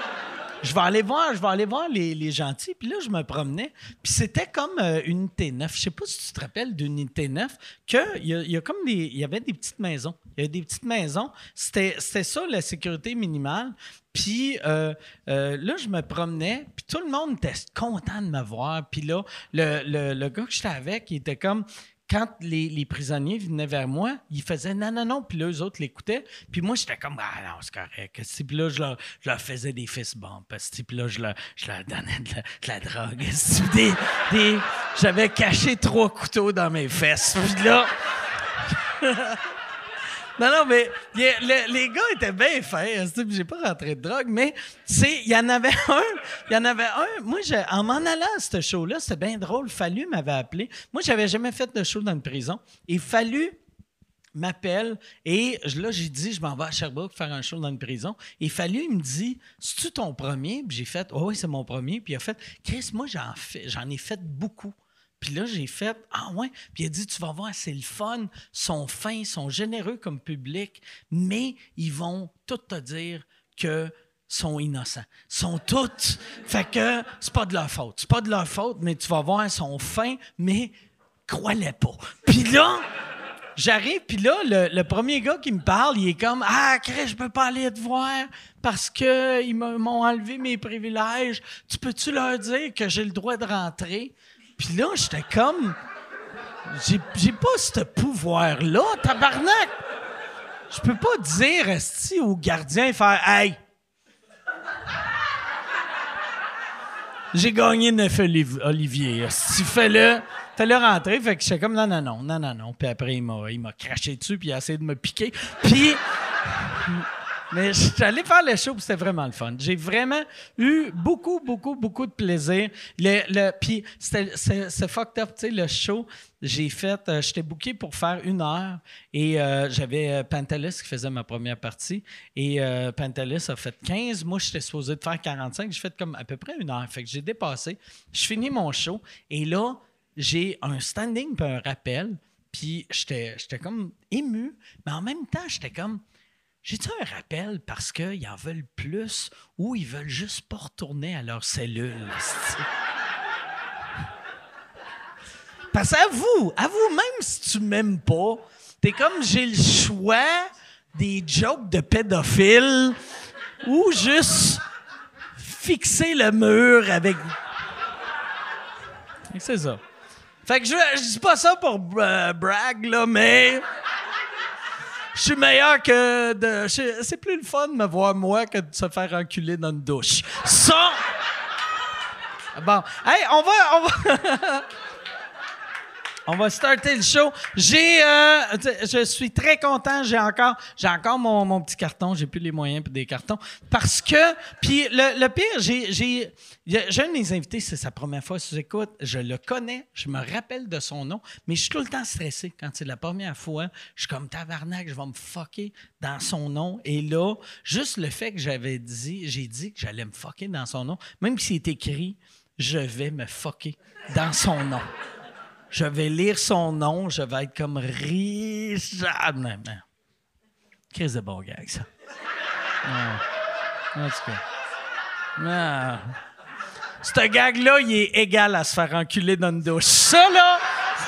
Je vais aller voir, je vais aller voir les, les gentils. Puis là, je me promenais. Puis c'était comme euh, Unité 9. Je sais pas si tu te rappelles d'Unité 9, qu'il y, a- il y a comme des. Il y avait des petites maisons. Il y avait des petites maisons. C'était c'était ça, la sécurité minimale. Puis euh, euh, là, je me promenais, puis tout le monde était content de me voir. Puis là, le, le- le gars que j'étais avec, il était comme. Quand les, les prisonniers venaient vers moi, ils faisaient non, non, non, puis là, eux autres l'écoutaient. Puis moi, j'étais comme, ah non, c'est correct. que si. Puis là, je leur, je leur faisais des fist bumps. parce que, Puis là, je leur, je leur donnais de la, de la drogue. si. Des- des- J'avais caché trois couteaux dans mes fesses. Puis là, non, non, mais y a- le- les gars étaient bien faits. hein, tu sais, puis J'ai pas rentré de drogue, mais tu sais, il y en avait un. Il y en avait un. Moi, j'ai- en m'en allant à ce show-là, c'était bien drôle. Fallu m'avait appelé. Moi, j'avais jamais fait de show dans une prison. Et Fallu m'appelle et je- là, j'ai dit, je m'en vais à Sherbrooke faire un show dans une prison. Et Fallu, il me dit, c'est-tu ton premier? Puis j'ai fait, oh, oui, c'est mon premier. Puis il a fait, Chris, moi, j'en fais- j'en ai fait beaucoup. Puis là, j'ai fait Ah ouais. Puis il a dit Tu vas voir, c'est le fun. Ils sont fins, ils sont généreux comme public, mais ils vont tout te dire que sont innocents. Ils sont tous. Fait que c'est pas de leur faute. C'est pas de leur faute, mais tu vas voir, ils sont fins, mais crois-les pas. Puis là, J'arrive, puis là, le, le premier gars qui me parle, il est comme Ah, Chris, je peux pas aller te voir parce que ils me- m'ont enlevé mes privilèges. Tu peux-tu leur dire que j'ai le droit de rentrer? Puis là, j'étais comme J'ai j'ai pas ce pouvoir-là, tabarnak! Je peux pas dire esti au gardien faire Hey! J'ai gagné 9 Olivier. Si fais-le, fais-le rentrer. Fait que j'étais comme non, non, non, non, non, non. Puis après, il m'a, il m'a craché dessus, puis il a essayé de me piquer. Puis. Mais je suis allé faire le show, puis c'était vraiment le fun. J'ai vraiment eu beaucoup, beaucoup, beaucoup de plaisir. Le, le, puis c'était c'est- c'est fucked up, tu sais, le show, j'ai fait, euh, j'étais booké pour faire une heure, et euh, j'avais euh, Pantelis qui faisait ma première partie, et euh, Pantelis a fait 15, moi j'étais supposé de faire 45, j'ai fait comme à peu près une heure, fait que j'ai dépassé. Je finis mon show, et là, j'ai un standing puis un rappel, puis j'étais j'étais comme ému, mais en même temps, j'étais comme... J'ai-tu un rappel parce qu'ils en veulent plus ou ils veulent juste pas retourner à leur cellule? esti? Parce à vous, à vous, même si tu m'aimes pas, t'es comme j'ai le choix des jokes de pédophiles ou juste fixer le mur avec. Fait que C'est ça. Fait que je, je dis pas ça pour euh, brag, là, mais. Je suis meilleur que de. je- C'est plus le fun de me voir moi que de se faire enculer dans une douche. Ça! Bon. Hey, on va. On va, on va starter le show. J'ai. euh, tu- je suis très content. J'ai encore, j'ai encore mon, mon petit carton. J'ai plus les moyens pour des cartons. Parce que. Puis le, le pire, j'ai. J'ai y a- j'ai un des invités, c'est sa première fois sous écoute. Je le connais. Je me rappelle de son nom. Mais je suis tout le temps stressé quand c'est la première fois. Je suis comme tabarnak. Je vais me fucker dans son nom. Et là, juste le fait que j'avais dit. J'ai dit que j'allais me fucker dans son nom. Même si c'est écrit je vais me fucker dans son nom. Je vais lire son nom, je vais être comme Richard. Non, non. Crise de bon gag, ça. Non. En tout cas. Non. Ce gag-là, il est égal à se faire enculer dans une douche. Ça, là!